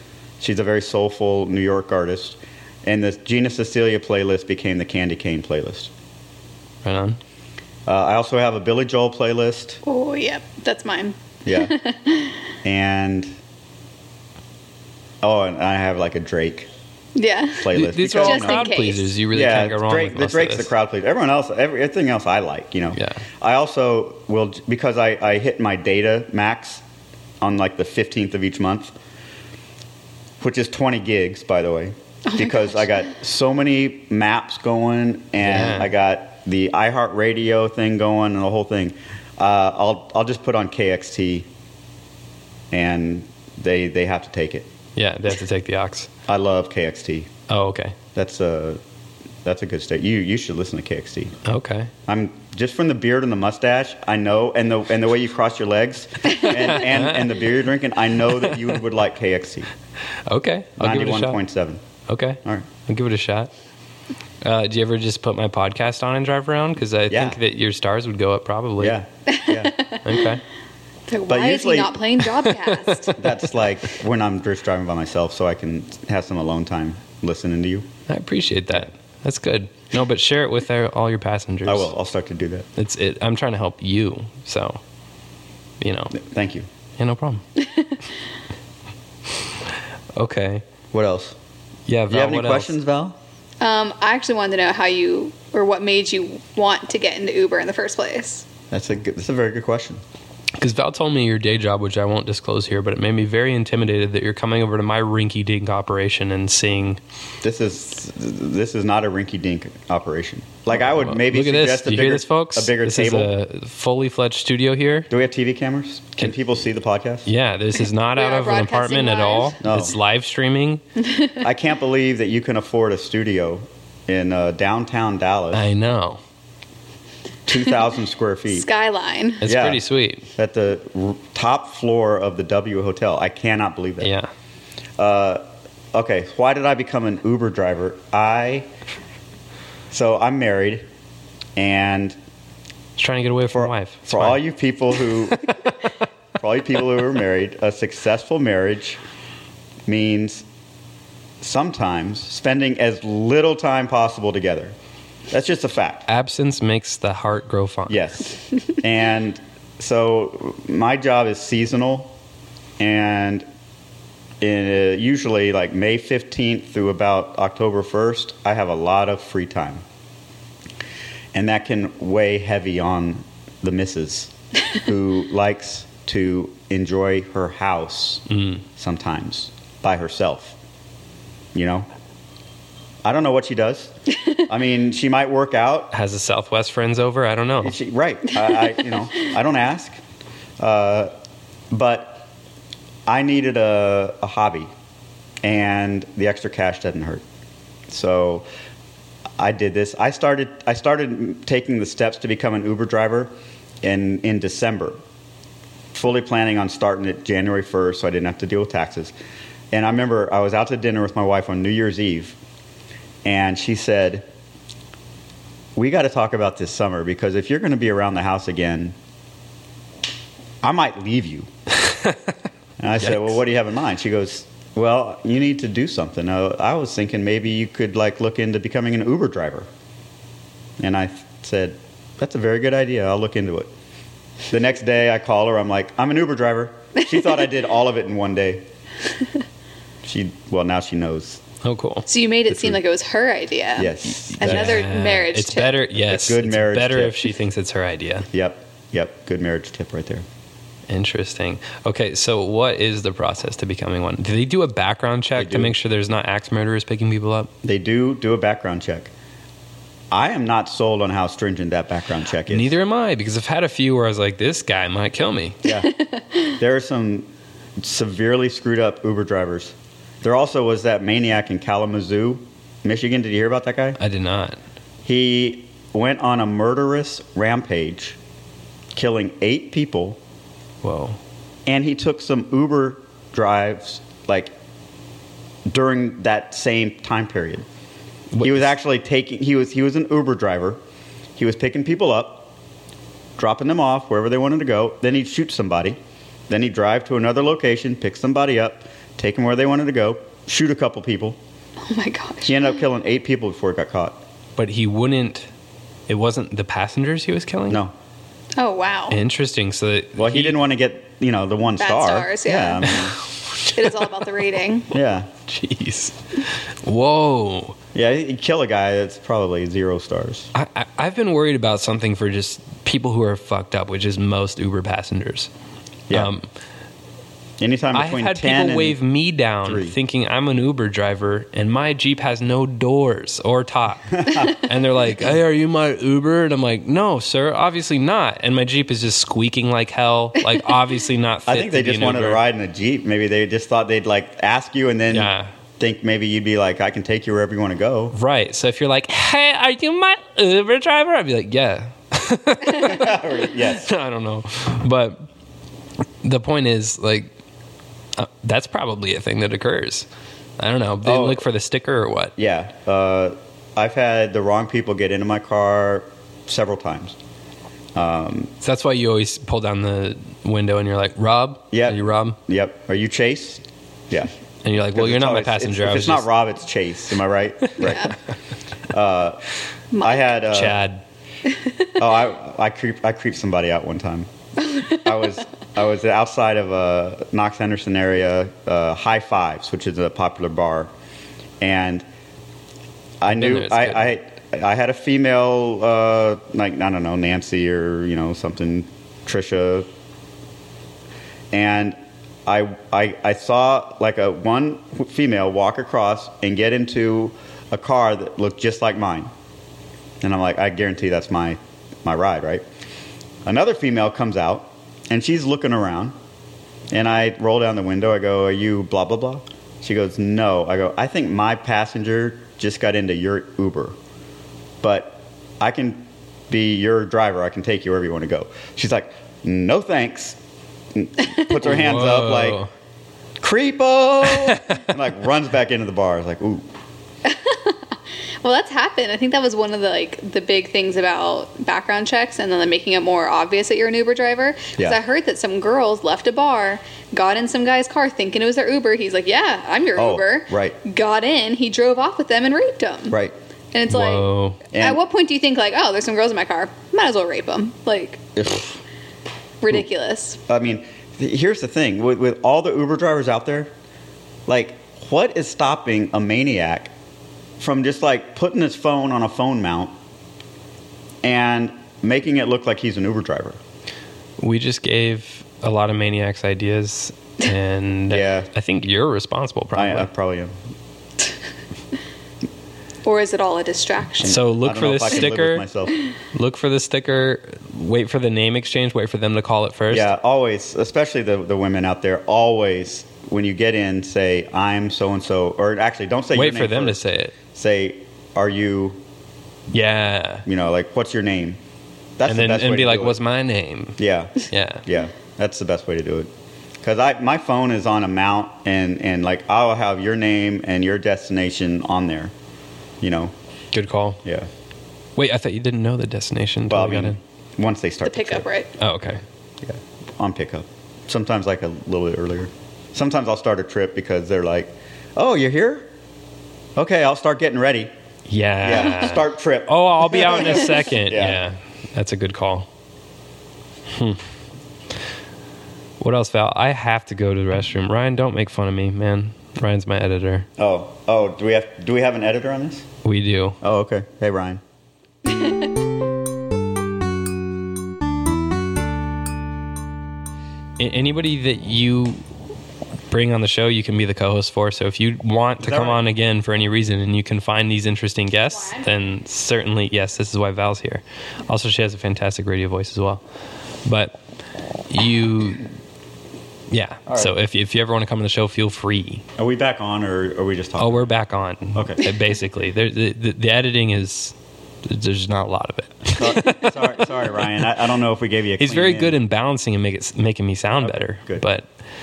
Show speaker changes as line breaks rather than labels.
She's a very soulful New York artist. And the Gina Cecilia playlist became the Candy Cane playlist.
Right on.
Uh, I also have a Billy Joel playlist.
Oh, yep, that's mine.
Yeah. and oh, and I have like a Drake
Yeah.
playlist.
These are all
because,
Just in
crowd
case.
pleasers. You really can't go wrong
Drake,
with
the
most of
Drake's the
this.
crowd pleaser. Everyone else, every, everything else, I like. You know.
Yeah.
I also will because I, I hit my data max on like the fifteenth of each month, which is twenty gigs, by the way, because I got so many maps going and
Yeah.
I got the iHeartRadio thing going and the whole thing. Uh, I'll I'll just put on KXT, and they they have to take it.
Yeah, they have to take the ox.
I love KXT.
Oh, okay.
That's a that's a good state. You you should listen to KXT.
Okay.
I'm just from the beard and the mustache. I know, and the and the way you cross your legs, and and, and the beer you're drinking. I know that you would like KXT.
Okay. I'll give it a
Ninety-one
shot.
point seven.
Okay.
All right.
I'll give it a shot. Uh, do you ever just put my podcast on and drive around? Because I
Yeah.
think that your stars would go up probably.
Yeah, yeah.
Okay.
It's like, why
But usually-
is he not playing Jobcast?
That's like when I'm just driving by myself, so I can have some alone time listening to you.
I appreciate that. That's good. No, but share it with our, all your passengers.
I will. I'll start to do that.
It's it. I'm trying to help you. So, you know,
Thank you.
yeah, no problem. okay.
What else?
Yeah. Val,
Do you have any
what else?
questions, Val?
Um, I actually wanted to know how you or what made you want to get into Uber in the first place.
That's a good, that's a very good question.
Because Val told me your day job, which I won't disclose here, but it made me very intimidated that you're coming over to my rinky dink operation and seeing.
This is this is not a rinky-dink operation. Like I would maybe
Look at
suggest
this.
a
Do you
bigger
hear this, folks?
a bigger
this
table.
is a fully fledged studio here.
Do we have TV cameras? Can people see the podcast?
Yeah, this is not
We
out
are
of an
broadcasting
apartment at
live.
all.
No.
It's live streaming.
I can't believe that you can afford a studio in uh, downtown Dallas,
I know.
two thousand square feet,
Skyline.
It's
Yeah.
pretty sweet.
at the r- top floor of the W Hotel. I cannot believe that. Uh,
Yeah.
okay, why did I become an Uber driver? I so I'm married, and
Just trying to get away from
for
my wife. It's
for
fine.
all you people who for all you people who are married, a successful marriage means sometimes spending as little time possible together. That's just a fact.
Absence makes the heart grow fond.
Yes. and so my job is seasonal, and in, uh, usually like May 15th through about October 1st, I have a lot of free time. And that can weigh heavy on the missus who likes to enjoy her house sometimes by herself. You know? I don't know what she does. I mean, she might work out.
Has the Southwest friends over? I don't know.
She- right. I, I, you know, I don't ask, uh, but I needed a, a hobby, and the extra cash doesn't hurt. So I did this. I started. I started taking the steps to become an Uber driver in in December. Fully planning on starting it January first, so I didn't have to deal with taxes. And I remember I was out to dinner with my wife on New Year's Eve, and she said we got to talk about this summer because if you're going to be around the house again, I might leave you. and I said, Well, what do you have in mind? She goes, Well, you need to do something. Uh, I was thinking maybe you could like look into becoming an Uber driver. And I said, That's a very good idea. I'll look into it. The next day I call her. I'm like, I'm an Uber driver. She thought I did all of it in one day. She, well, now she knows.
Oh, cool.
So you made it
It's
seem
a-
like it was her idea.
Yes.
Another
Yeah.
marriage
It's
tip.
better. Yes.
good
it's
marriage
Better
tip.
if she thinks it's her idea.
Yep. Yep. Good marriage tip right there.
Interesting. Okay, so what is the process to becoming one? Do they do a background check
They
to
do.
make sure there's not axe murderers picking people up?
They do do a background check. I am not sold on how stringent that background check is.
Neither am I, because I've had a few where I was like, this guy might kill me.
Yeah. there are some severely screwed up Uber drivers. There also was that maniac in Kalamazoo, Michigan. Did you hear about that guy?
I did not.
He went on a murderous rampage, killing eight people,
Whoa.
and he took some Uber drives like during that same time period.
What-
He was actually taking. He was he was an Uber driver. He was picking people up, dropping them off wherever they wanted to go. Then he'd shoot somebody. Then he'd drive to another location, pick somebody up, take them where they wanted to go, shoot a couple people.
Oh my gosh.
He ended up killing eight people before he got caught.
But he wouldn't. It wasn't the passengers he was killing?
No,
Oh wow.
Interesting. So that
well, he, didn't want to get you know the one
Bad
star.
stars, yeah.
I mean,
It is all about the rating.
yeah,
Jeez. Whoa.
yeah. He'd kill a guy that's probably zero stars.
I, I, I've been worried about something for just people who are fucked up, which is most Uber passengers. Um,
Yeah. Anytime
I've
between
had
ten
people
and
wave me down
three.
thinking I'm an Uber driver and my Jeep has no doors or top. and they're like, hey, are you my Uber? And I'm like, no, sir, obviously not. And my Jeep is just squeaking like hell. Like, obviously not fit.
I think
to
they
be
just
an
wanted to
Uber.
ride in a Jeep. Maybe they just thought they'd like ask you and then
Yeah.
think maybe you'd be like, I can take you wherever you want to go.
Right. So if you're like, hey, are you my Uber driver? I'd be like, yeah.
yes.
I don't know. But the point is, like, uh, that's probably a thing that occurs. I don't know. They
Oh.
look for the sticker or what?
Yeah. Uh, I've had the wrong people get into my car several times.
So that's why you always pull down the window and you're like, Rob?
Yeah.
Are you Rob?
Yep. Are you Chase? Yeah.
And you're like, well, you're
It's
not my
always-
passenger. I
It's, if
was
it's not
just
Rob, it's Chase. Am I right? Right. Uh, I
Mike.
had uh,
Chad.
Oh, I, I creep I creeped somebody out one time. I was I was outside of a Knox Henderson area, uh, High Fives, which is a popular bar, and I
been
knew
there, it's good.
I, I I had a female uh, like I don't know Nancy or you know something Trisha, and I I I saw like a one female walk across and get into a car that looked just like mine, and I'm like I guarantee that's my my ride right. Another female comes out and she's looking around, and I roll down the window. I go, "Are you blah blah blah?" She goes, "No." I go, "I think my passenger just got into your Uber, but I can be your driver. I can take you wherever you want to go." She's like, "No thanks." and Puts her hands up
Whoa.
like creepo, and like runs back into the bar. I was like, "Ooh,
Well, that's happened. I think that was one of the like the big things about background checks and then making it more obvious that you're an Uber driver. Because
Yeah.
I heard that some girls left a bar, got in some guy's car thinking it was their Uber. He's like, "Yeah, I'm your
Oh,
Uber."
right.
Got in. He drove off with them and raped them.
right."
And it's
Whoa.
like, at
And-
what point do you think like, "Oh, there's some girls in my car. Might as well rape them." Like
If-
ridiculous.
I mean, th- here's the thing with, with all the Uber drivers out there, like, what is stopping a maniac from just like putting his phone on a phone mount and making it look like he's an Uber driver?
We just gave a lot of maniacs ideas, and
Yeah.
I think you're responsible, probably.
I, I probably am.
Or is it all a distraction?
So
I
look
don't
for
know
this
if I can live with
sticker.
myself.
Look for the sticker. Wait for the name exchange. Wait for them to call it first.
Yeah, always, especially the, the women out there, always when you get in, say, I'm so and so, or actually, don't say your
Wait
name
for them
first.
to say it.
Say, are you,
Yeah.
you know, like, what's your name? That's
and then
best
and
way
be
to
like,
do it.
"What's my name?"
Yeah.
Yeah.
Yeah, that's the best way to do it. Because I my phone is on a mount, and and like I'll have your name and your destination on there. You know,
Good call.
yeah.
Wait, I thought you didn't know the destination until
Well, I
we got
mean,
in.
once they
the
start the
pickup,
trip.
right?
Oh, okay.
Yeah, on pickup. Sometimes like a little bit earlier. Sometimes I'll start a trip because they're like, "Oh, you're here? Okay, I'll start getting ready."
Yeah.
Yeah, start trip.
Ah. Oh, I'll be out in a second.
Yeah.
yeah. That's a good call. Hmm. What else, Val? I have to go to the restroom. Ryan, don't make fun of me, man. Ryan's my editor.
oh, oh, do we have do we have an editor on this?
We do.
Oh, okay. Hey, Ryan.
A- anybody that you bring on the show, you can be the co-host for. So if you want to
that
come
right?
on again for any reason and you can find these interesting guests,
Why?
then certainly yes, this is why Val's here. Also, she has a fantastic radio voice as well. But you, yeah.
All right.
So if if you ever want to come on the show, feel free.
Are we back on, or are we just talking?
Oh, we're back on.
Okay.
Uh, Basically, there, the, the, the editing is there's not a lot of it.
sorry, sorry, sorry, Ryan. I, I don't know if we gave you. a
He's
clean
very
in.
good in balancing and make it, making me sound better.
good.
But